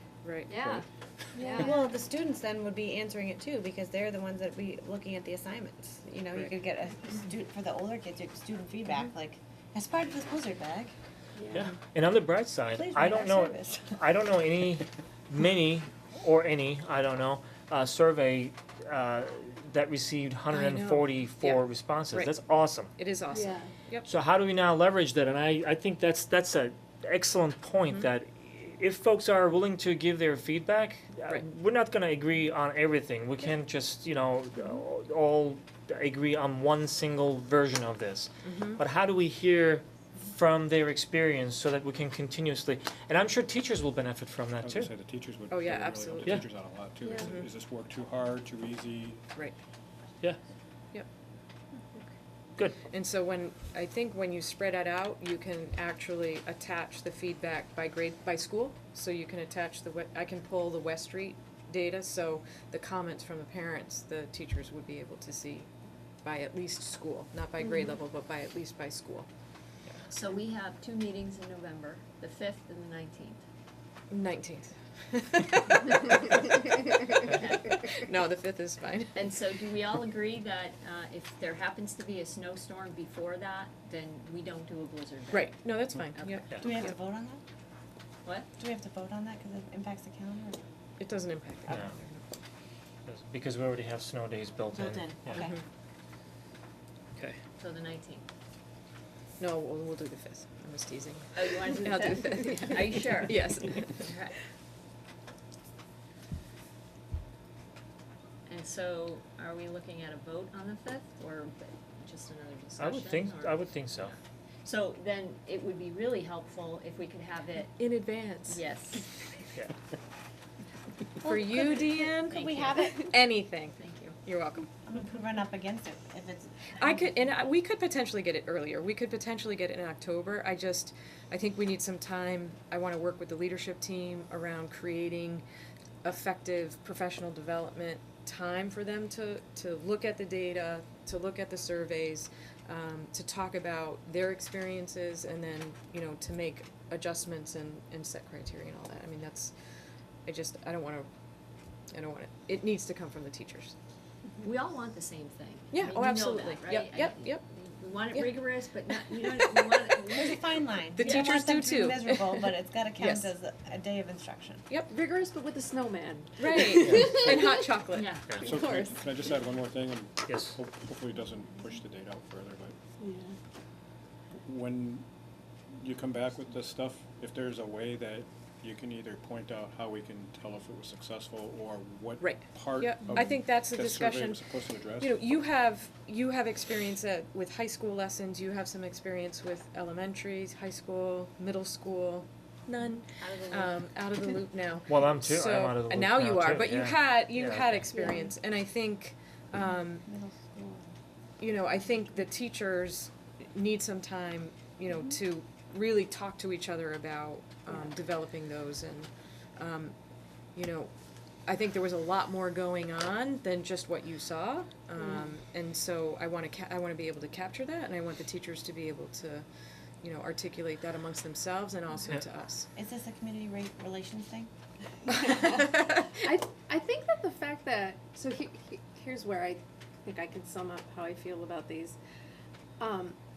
right. Yeah, yeah. Well, the students then would be answering it too, because they're the ones that be looking at the assignments, you know, you Right. could get a student, for the older kids, you could student feedback, Mm-hmm. like, as part of this Blizzard bag, Yeah, and on the bright side, please I rate don't our know, service. I don't know any, many, or any, I don't know, uh, survey, uh, that received hundred and forty-four Yeah. responses, Right. that's awesome. It is awesome. Yeah. So how do we now leverage that? And I, I think that's, that's a excellent point, that if folks are willing to give their feedback, uh, Right. we're not gonna agree on everything, we can't just, you know, all agree on one single version of this. But how do we hear from their experience so that we can continuously, and I'm sure teachers will benefit from I that was too. gonna say, the teachers would, Oh, really yeah, help the absolutely. Yeah. teachers out a lot too, is, Yeah. it- is this work too hard, too easy? Right. Yeah. Yep. Good. And so when, I think when you spread it out, you can actually attach the feedback by grade, by school. So you can attach the, we- I can pull the West Street data, so the comments from the parents, the teachers would be able to see by at least school, not by grade level, but by at least by school. So we have two meetings in November, the fifth and the nineteenth. Nineteenth. No, the fifth is fine. And so do we all agree that, uh, if there happens to be a snowstorm before that, then we don't do a blizzard ban? Right, no, that's fine, Okay. yeah. Do we have to vote on that? What? Do we have to vote on that, cause it impacts the calendar? It doesn't impact the Yeah. calendar. Because we already have snow days built in. Built in, Yeah. okay. Okay. So the nineteenth. No, we'll, we'll do the fifth, I was teasing. Oh, you wanna do I'll do the the fifth, fifth? yeah. Are you sure? Yes. Alright. And so are we looking at a vote on the fifth or just another I discussion would think, or- I would think so. So then it would be really helpful if we could have it, In advance. yes, Yeah. For you, Deanne, Could Thank we you. have it? anything. thank you. You're welcome. I'm gonna run up against it if it's. I could, and I- we could potentially get it earlier. We could potentially get it in October. I just, I think we need some time. I want to work with the leadership team around creating effective professional development time for them to, to look at the data, to look at the surveys, um, to talk about their experiences and then, you know, to make adjustments and, and set criteria and all that. I mean, that's, I just, I don't want to, I don't want to, it needs to come from the teachers. We all want the same thing. I Yeah, mean, oh, you know absolutely. that, right? Yep, I- yep, yep. We want Yeah. it rigorous, but not, we don't, we want, it- There's a fine line. The You don't teachers want them do to be too. miserable, but it's gotta count Yes. as a- a day of instruction. Yep, Rigorous, but with a snowman. right. And hot we- chocolate. yeah. Of So can I, course. can I just add one more thing, and Yes. ho- hopefully it doesn't push the date out further, but Yeah. when you come back with this stuff, if there's a way that you can either point out how we can tell if it was successful or what Right. part Yep. of I think that's the the survey discussion. was supposed to address. You know, you have, you have experience at, with high school lessons, you have some experience with elementaries, high school, middle school, none, Out of the loop. um, out of the loop now. Well, I'm too, So- I'm out of the loop and now now you are, too, but you yeah. had, you Yeah. had experience, and I think, um, Middle school. you know, I think the teachers need some time, you know, to really talk to each other about, um, developing those and, um, you know, I think there was a lot more going on than just what you saw. Um, and so I wanna ca- I wanna be able to capture that and I want the teachers to be able to, you know, articulate that amongst themselves and also Yeah. to us. Is this a community rate relations thing? I, I think that the fact that, so he, he, here's where I think I can sum up how I feel about these. Um,